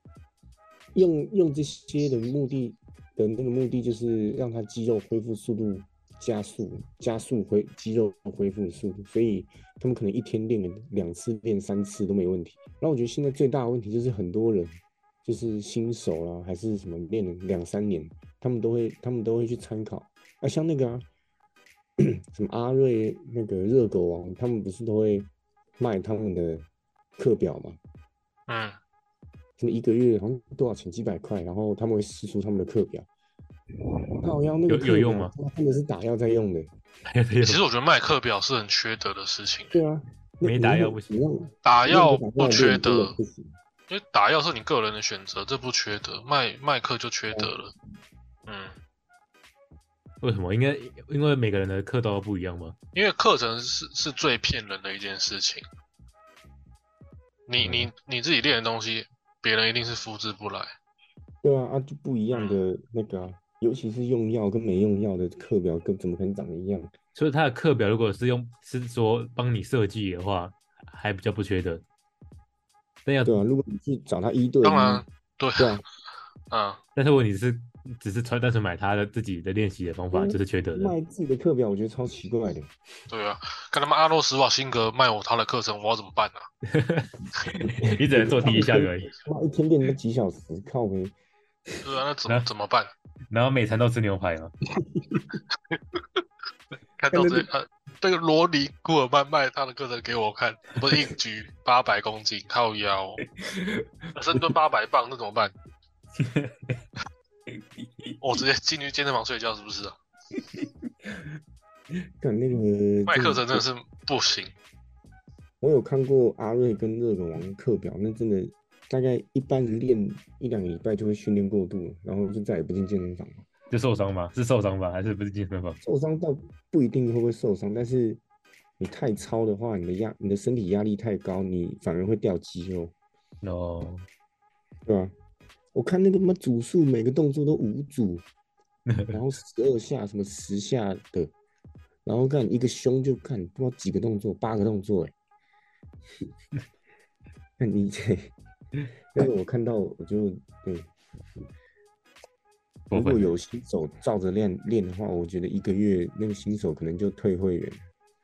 用用这些的目的的那个目的就是让他肌肉恢复速度加速，加速恢肌肉恢复速度，所以他们可能一天练个两次、练三次都没问题。然后我觉得现在最大的问题就是很多人就是新手啦，还是什么练了两三年，他们都会他们都会去参考啊，像那个啊， 什么阿瑞那个热狗王，他们不是都会卖他们的课表嘛？嗯，什么一个月好像多少钱几百块，然后他们会试出他们的课表。靠腰那个有课有表用吗？他们是打药在用的。还有其实我觉得卖课表是很缺德的事情，对啊，那没你打让药不行你让你打让药他不打缺练真的德，不行。因为打药是你个人的选择，这不缺德，卖卖课就缺德了。嗯，为什么？应该因为每个人的课都不一样吗？因为课程是是最骗人的一件事情。嗯你你你自己练的东西，别人一定是复制不来。对啊，啊就不一样的那个啊、尤其是用药跟没用药的课表，跟怎么可能长得一样？所以他的课表如果是用是说帮你设计的话，还比较不缺德。但要对啊，如果你去找他一对一，当然，对，对啊， 嗯，但是问题是只是穿单纯买他的自己的练习的方法，嗯这是缺德的。卖自己的课表，我觉得超奇怪的。对啊，看他妈阿诺施瓦辛格卖我他的课程，我要怎么办呢、啊？ 你只能做第一项而已，哇，一天练那几小时，靠呗。对啊，那怎那么怎么办？然后每餐都吃牛排嘛。看到这呃，这个罗尼库尔曼卖他的课程给我看，不是硬 举八百公斤，靠腰、深蹲八百磅，那怎么 办？我直接进去健身房睡觉，是不是、啊？看那个卖课程真这的是不行。我有看过阿瑞跟热狗王的课表，那真的大概一般练一两个礼拜就会训练过度，然后就再也不进健身房了。就受伤吗？是受伤吧？还是不是健身房？受伤倒不一定会不会受伤，但是你太超的话，你的压你的身体压力太高，你反而会掉肌肉，哦，对吧、我看那个什么组数，每个动作都五 组，然后十二下什么十下的，然后干一个胸就干不知道几个动作，八个动作哎、 那你这，那个我看到我就对，过如果分。有新手照着练练的话，我觉得一个月那个新手可能就退会员。